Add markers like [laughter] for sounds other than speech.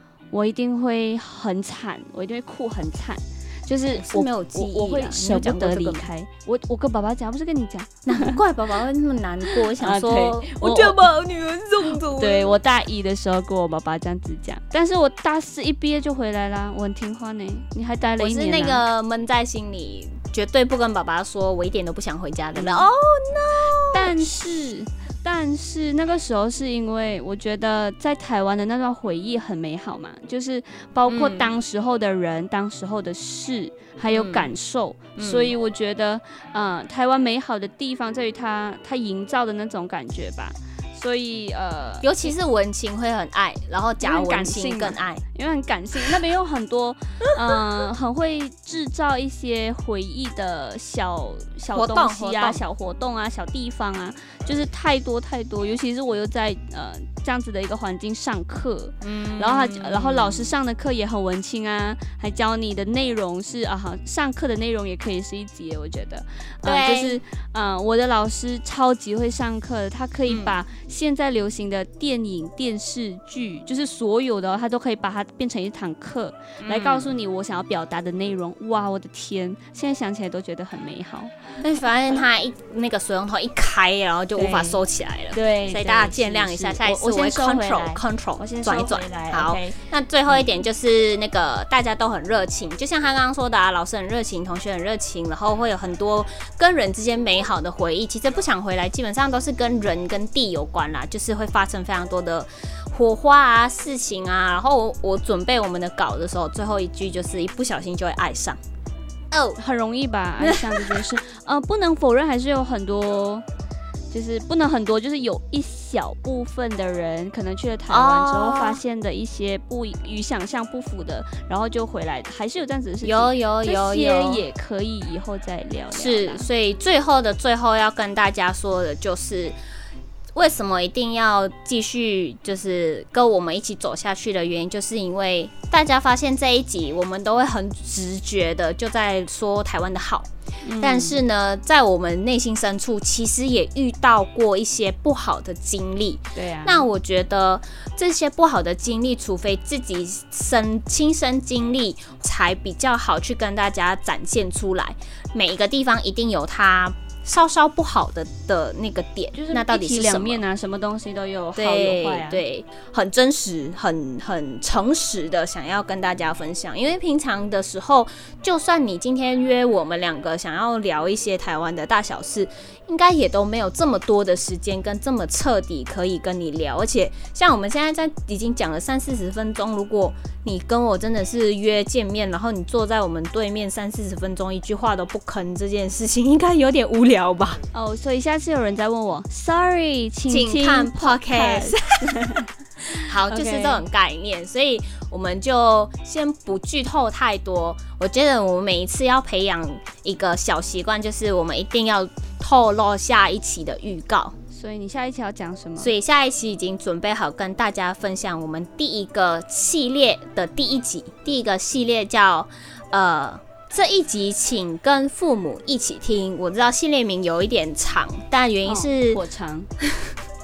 我一定会很惨，我一定会哭很惨。就是我没有记忆，我会舍不得离开。我我跟爸爸讲，不是跟你讲，难怪爸爸会那么难过。我 [laughs] 想说，我就要把女儿送走。对，我大一的时候跟我爸爸这样子讲，但是我大四一毕业就回来啦，我很听话呢。你还待了一年。我是那个闷在心里，绝对不跟爸爸说，我一点都不想回家的人。Oh no！但是。但是那个时候是因为我觉得在台湾的那段回忆很美好嘛，就是包括当时候的人、嗯、当时候的事，还有感受，嗯、所以我觉得，嗯、呃，台湾美好的地方在于它它营造的那种感觉吧。所以呃，尤其是文青会很爱，然后假文青更爱，因为很感性。那边有很多嗯、[laughs] 呃，很会制造一些回忆的小小东西啊，小活动啊，小地方啊，就是太多太多。尤其是我又在呃。这样子的一个环境上课，嗯，然后他，然后老师上的课也很文青啊，还教你的内容是啊，好，上课的内容也可以是一节，我觉得，对，呃、就是，嗯、呃，我的老师超级会上课的，他可以把现在流行的电影、电视剧，就是所有的，他都可以把它变成一堂课，来告诉你我想要表达的内容。哇，我的天，现在想起来都觉得很美好。但是发现他一那个水龙头一开，然后就无法收起来了，对，所以大家见谅一下，下一次。我会 control control，我先转一转。好.那最后一点就是那个大家都很热情，就像他刚刚说的啊，老师很热情，同学很热情，然后会有很多跟人之间美好的回忆。其实不想回来，基本上都是跟人跟地有关啦，就是会发生非常多的火花啊、事情啊。然后我准备我们的稿的时候，最后一句就是一不小心就会爱上。[laughs] 哦、oh，很容易吧？爱上这件事，呃，不能否认，还是有很多。就是不能很多，就是有一小部分的人可能去了台湾之后，发现的一些不与想象不符的，然后就回来，还是有这样子的事情。有有有有，这些也可以以后再聊聊。是，所以最后的最后要跟大家说的就是。为什么一定要继续就是跟我们一起走下去的原因，就是因为大家发现这一集我们都会很直觉的就在说台湾的好，嗯，但是呢，在我们内心深处其实也遇到过一些不好的经历。对啊，那我觉得这些不好的经历，除非自己身亲身经历，才比较好去跟大家展现出来。每一个地方一定有它。稍稍不好的的那个点，就是那到底是？两面啊，什么东西都有好有坏啊。对，很真实，很很诚实的想要跟大家分享。因为平常的时候，就算你今天约我们两个想要聊一些台湾的大小事，应该也都没有这么多的时间跟这么彻底可以跟你聊。而且像我们现在在已经讲了三四十分钟，如果你跟我真的是约见面，然后你坐在我们对面三四十分钟，一句话都不吭，这件事情 [laughs] 应该有点无聊。聊吧哦，所以下次有人再问我，Sorry，请，请看 Podcast。[laughs] 好，就是这种概念，所以我们就先不剧透太多。我觉得我们每一次要培养一个小习惯，就是我们一定要透露下一期的预告。所以你下一期要讲什么？所以下一期已经准备好跟大家分享我们第一个系列的第一集。第一个系列叫呃。这一集请跟父母一起听。我知道系列名有一点长，但原因是。